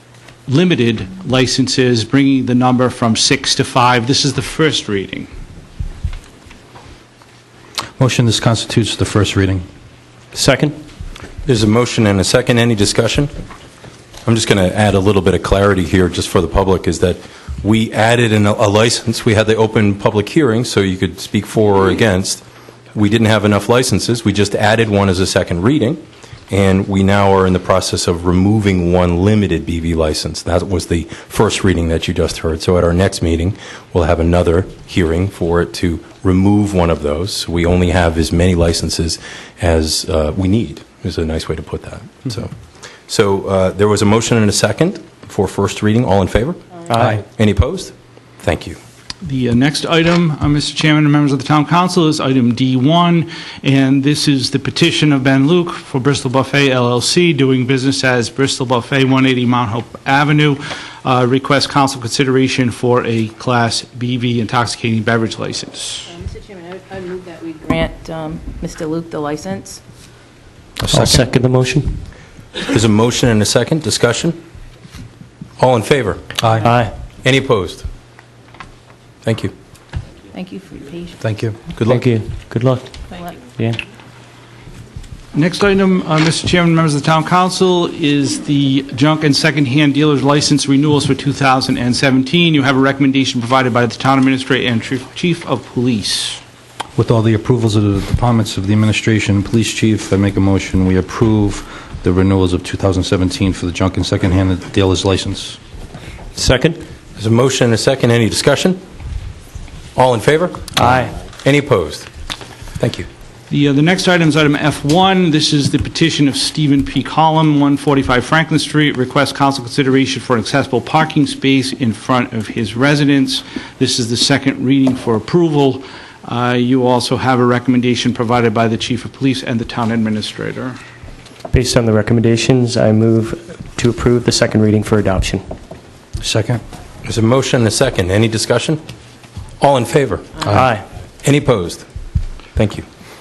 limited licenses, bringing the number from six to five. This is the first reading. Motion, this constitutes the first reading. Second? There's a motion and a second. Any discussion? I'm just going to add a little bit of clarity here, just for the public, is that we added an- a license. We had the open public hearing, so you could speak for or against. We didn't have enough licenses. We just added one as a second reading, and we now are in the process of removing one limited BV license. That was the first reading that you just heard. So at our next meeting, we'll have another hearing for it to remove one of those. We only have as many licenses as uh, we need, is a nice way to put that. So, so uh, there was a motion and a second for first reading. All in favor? Aye. Any opposed? Thank you. The uh, next item, uh, Mr. Chairman and members of the Town Council, is item D1, and this is the petition of Ben Luke for Bristol Buffet LLC, doing business as Bristol Buffet, 180 Mount Hope Avenue, uh, request council consideration for a Class BV intoxicating beverage license. Um, Mr. Chairman, I would- I would move that we grant um, Mr. Luke the license. I'll second the motion. There's a motion and a second. Discussion? All in favor? Aye. Any opposed? Thank you. Thank you for your patience. Thank you. Good luck. Thank you. Good luck. Thank you. Yeah. Next item, uh, Mr. Chairman, members of the Town Council, is the junk and secondhand dealer's license renewals for 2017. You have a recommendation provided by the Town Administrator and Chief- Chief of Police. With all the approvals of the departments of the administration, police chief, I make a motion, we approve the renewals of 2017 for the junk and secondhand dealer's license. Second? There's a motion and a second. Any discussion? All in favor? Aye. Any opposed? Thank you. The, uh, the next item is item F1. This is the petition of Stephen P. Collum, 145 Franklin Street, request council consideration for an accessible parking space in front of his residence. This is the second reading for approval. Uh, You also have a recommendation provided by the chief of police and the town administrator. Based on the recommendations, I move to approve the second reading for adoption. Second? There's a motion and a second. Any discussion? All in favor? Aye. Any opposed? Thank you.